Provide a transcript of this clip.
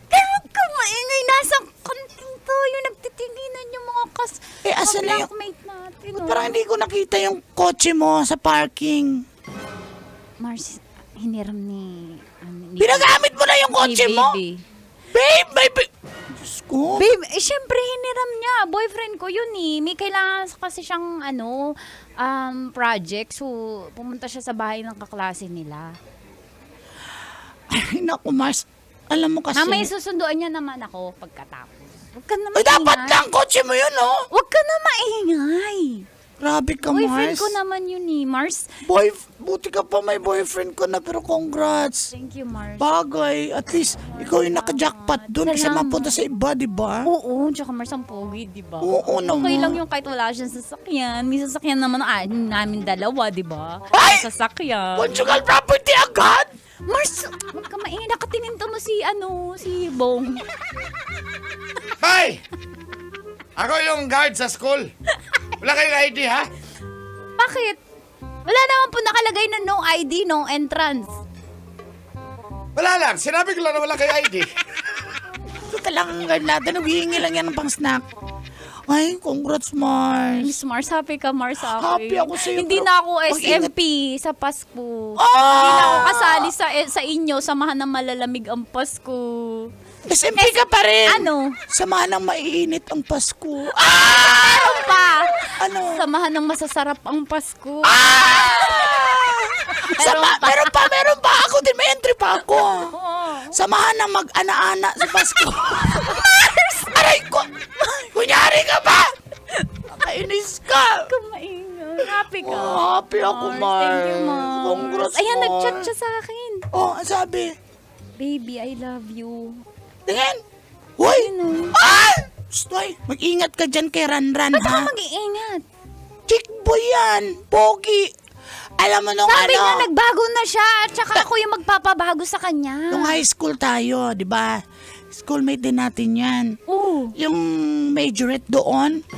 Pero huwag ka maingay, nasa kantin tayo, nagtitinginan yung mga kas... Eh, asan na yung- natin. oh. Parang hindi ko nakita yung kotse mo sa parking. Mars, hiniram ni... Ano, ni Pinagamit mo na yung kotse mo? baby. Babe, may... Ba- Diyos ko. Babe, eh, syempre hiniram niya. Boyfriend ko yun eh. May kailangan kasi siyang ano, um, project. So, pumunta siya sa bahay ng kaklase nila. Ay, naku, Mars. Alam mo kasi... Mamaya susunduan niya naman ako pagkatapos. Huwag ka na Ay, dapat maingay. lang kotse mo yun, oh. Huwag ka na maingay. Grabe ka, Boyfriend Mars. ko naman yun eh. Mars, Boy, buti ka pa may boyfriend ko na, pero congrats. thank you Mars. Bagay, at least ikaw yung naka-jackpot doon kasi mapunta sa iba, di ba? Oo, tsaka Mars ang pogi, di ba? Oo naman. Okay lang yung kahit wala siyang sasakyan. May sasakyan naman ah, namin dalawa, di ba? Ay! Sasakyan. Conjugal property agad? Mars, huwag ka maingay. Nakatingin to mo si, ano, si Bong. Hoy! Ako yung guard sa school. Wala kayong ID, ha? Bakit? Wala naman po nakalagay na no ID, no entrance. Wala lang. Sinabi ko lang na wala kayong ID. Ito lang ang guard natin, naghihingi lang yan ng pang snack. Ay, congrats, Mars. Miss Mars, happy ka Mars akin. Happy ako sa'yo, Hindi na ako. SMP sa Pasko. Ah! Hindi na ako kasali sa sa inyo, samahan ng malalamig ang Pasko. SMP ka pa rin. Ano? Samahan ng maiinit ang Pasko. Meron pa! Ano? Samahan ng masasarap ang Pasko. Sama, meron pa, meron pa. Ako din, may entry pa ako. Samahan ng mag-ana-ana sa Pasko. Aray ko! Kunyari ka ba? Nakainis ka. Kumaingay. Happy ka. Oh, happy ako, Mars. Thank you, Mars. Congrats, Ayan, Mars. nag-chat siya sa akin. Oh, ang sabi. Baby, I love you. Tingin. Hoy! Ah! Stoy, mag-ingat ka dyan kay Ranran, Ba't ako ha? mag-iingat? Chick boy yan. Pogi. Alam mo nung Sabi ano, niya, nagbago na siya. At saka ako yung magpapabago sa kanya. nung high school tayo, di ba? Schoolmate din natin yan. Oo. Yung majorette doon.